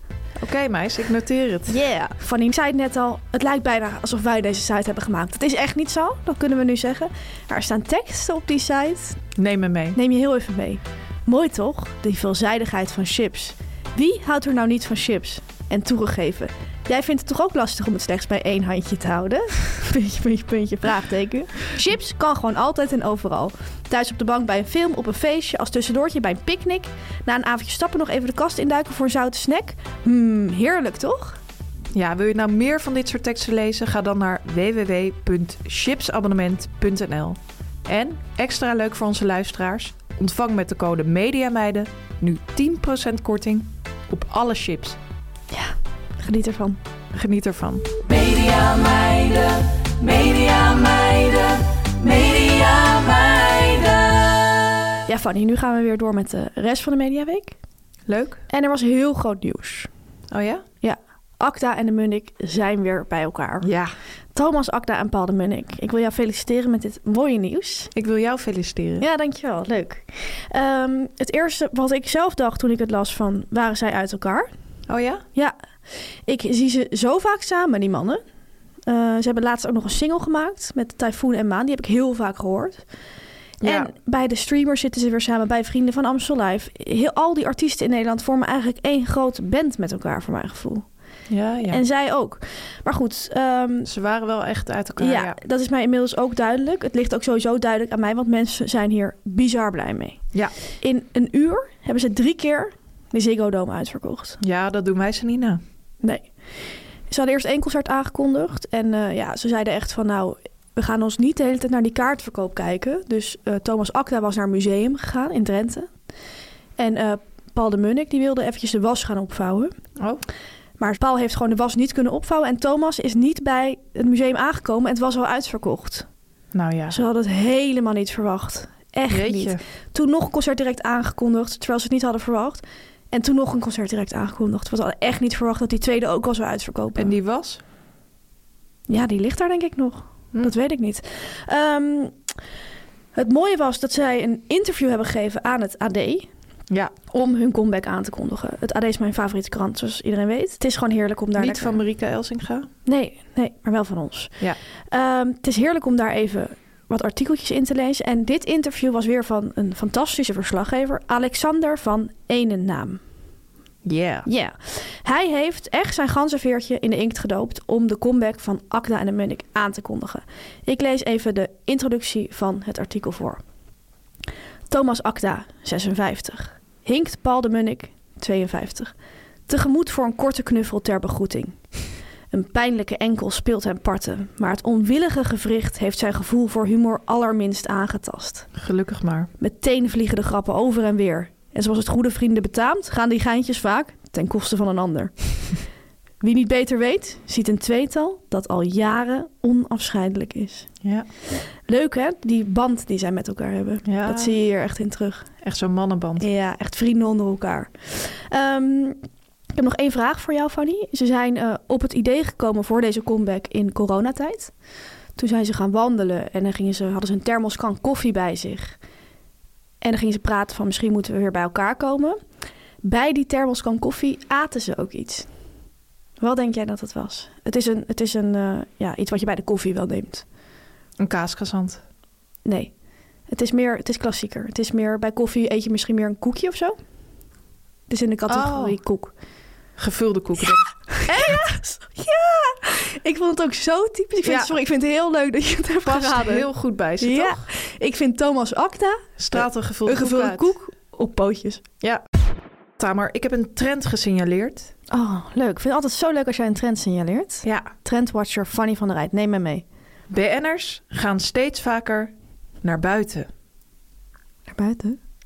oké meis, ik noteer het. Yeah. Fanny ik zei het net al, het lijkt bijna alsof wij deze site hebben gemaakt. Dat is echt niet zo, dat kunnen we nu zeggen. Maar er staan teksten op die site. Neem me mee. Neem je heel even mee. Mooi toch, die veelzijdigheid van chips. Wie houdt er nou niet van chips? En toegegeven, jij vindt het toch ook lastig om het slechts bij één handje te houden? puntje, puntje, puntje, vraagteken. Chips kan gewoon altijd en overal. Thuis op de bank bij een film, op een feestje, als tussendoortje bij een picknick. Na een avondje stappen nog even de kast induiken voor een zoute snack. Hmm, heerlijk toch? Ja, wil je nou meer van dit soort teksten lezen? Ga dan naar www.chipsabonnement.nl. En extra leuk voor onze luisteraars: ontvang met de code MEDIAMEIDEN nu 10% korting op alle chips. Geniet ervan. Geniet ervan. Media meiden, media meiden, media meiden. Ja, Fanny, nu gaan we weer door met de rest van de Mediaweek. Leuk? En er was heel groot nieuws. Oh ja? Ja, Acta en de Munnik zijn weer bij elkaar. Ja. Thomas Acta en Paul de Munnik. Ik wil jou feliciteren met dit mooie nieuws. Ik wil jou feliciteren. Ja, dankjewel. Leuk. Ehm, het eerste wat ik zelf dacht toen ik het las van... waren zij uit elkaar? Oh ja? Ja, ik zie ze zo vaak samen, die mannen. Eh, ze hebben laatst ook nog een single gemaakt met Typhoon en Maan. Die heb ik heel vaak gehoord. Ja. En bij de streamers zitten ze weer samen, bij Vrienden van Amstel Live. Heel, al die artiesten in Nederland vormen eigenlijk één grote band met elkaar, voor mijn gevoel. Ja, ja. En zij ook. Maar goed, ehm, Ze waren wel echt uit elkaar. ja, Ja. dat is mij inmiddels ook duidelijk. Het ligt ook sowieso duidelijk aan mij, want mensen zijn hier bizar blij mee. Ja. In een uur hebben ze drie keer de Ziggo Dome uitverkocht. Ja, dat doen wij ze niet na. Nee. Ze hadden eerst één concert aangekondigd. En eh, ja, ze zeiden echt van nou, we gaan ons niet de hele tijd naar die kaartverkoop kijken. Dus eh, Thomas Akda was naar een museum gegaan in Drenthe. En eh, Paul de Munnik die wilde eventjes de was gaan opvouwen. Oh. Maar Paul heeft gewoon de was niet kunnen opvouwen. En Thomas is niet bij het museum aangekomen. En het was al uitverkocht. Nou ja. Ze hadden het helemaal niet verwacht. Echt Jeetje. niet. Toen nog een concert direct aangekondigd, terwijl ze het niet hadden verwacht. En toen nog een concert direct aangekondigd. Want ze hadden echt niet verwacht dat die tweede ook al zou uitverkopen. En die was? Ja, die ligt daar denk ik nog. Hm. Dat weet ik niet. Ehm, het mooie was dat zij een interview hebben gegeven aan het AD... Ja. om hun comeback aan te kondigen. Het AD is mijn favoriete krant, zoals iedereen weet. Het is gewoon heerlijk om daar... niet lekker- van Marika Elsinga? Nee, nee, maar wel van ons. Ja. Ehm, het is heerlijk om daar even wat artikeltjes in te lezen. En dit interview was weer van een fantastische verslaggever, Alexander van Enennaam. Ja. Ja. Hij heeft echt zijn ganzenveertje in de inkt gedoopt om de comeback van Akda en de Munnik aan te kondigen. Ik lees even de introductie van het artikel voor. Thomas Akda, 56. Hinkt Paul de Munnik, 52. Tegemoet voor een korte knuffel ter begroeting. Een pijnlijke enkel speelt hem parten, maar het onwillige gewricht heeft zijn gevoel voor humor allerminst aangetast. Gelukkig maar. Meteen vliegen de grappen over en weer. En zoals het goede vrienden betaamt, gaan die geintjes vaak ten koste van een ander. Wie niet beter weet, ziet een tweetal dat al jaren onafscheidelijk is. Ja. Leuk hè, die band die zij met elkaar hebben. Ja. Dat zie je hier echt in terug. Echt zo'n mannenband. Ja, echt vrienden onder elkaar. Ehm, ik heb nog één vraag voor jou, Fanny. Ze zijn eh, op het idee gekomen voor deze comeback in coronatijd. Toen zijn ze gaan wandelen en dan gingen ze, hadden ze een thermoskan koffie bij zich. En dan gingen ze praten van misschien moeten we weer bij elkaar komen. Bij die thermoskan koffie aten ze ook iets. Wat denk jij dat het was? Het is, een, het is een, eh, ja, iets wat je bij de koffie wel neemt. Een kaaskazant. Nee, het is meer, het is klassieker. Het is meer, bij koffie eet je misschien meer een koekje of zo. Het is in de categorie Oh. koek. Gevulde koek. Ja! Ik vond het ook zo typisch. Ik vind, Ja. Sorry, ik vind het heel leuk dat je het hebt Past geraden. heel goed bij ze, ja, toch? ik vind Thomas Acta Straat een gevulde, een gevulde uit. koek op pootjes. Ja. Tamer, ik heb een trend gesignaleerd. Oh, leuk. Ik vind het altijd zo leuk als jij een trend signaleert. Ja. Trendwatcher Fanny van der Rijt, neem me mee. BN'ers gaan steeds vaker naar buiten. Naar buiten?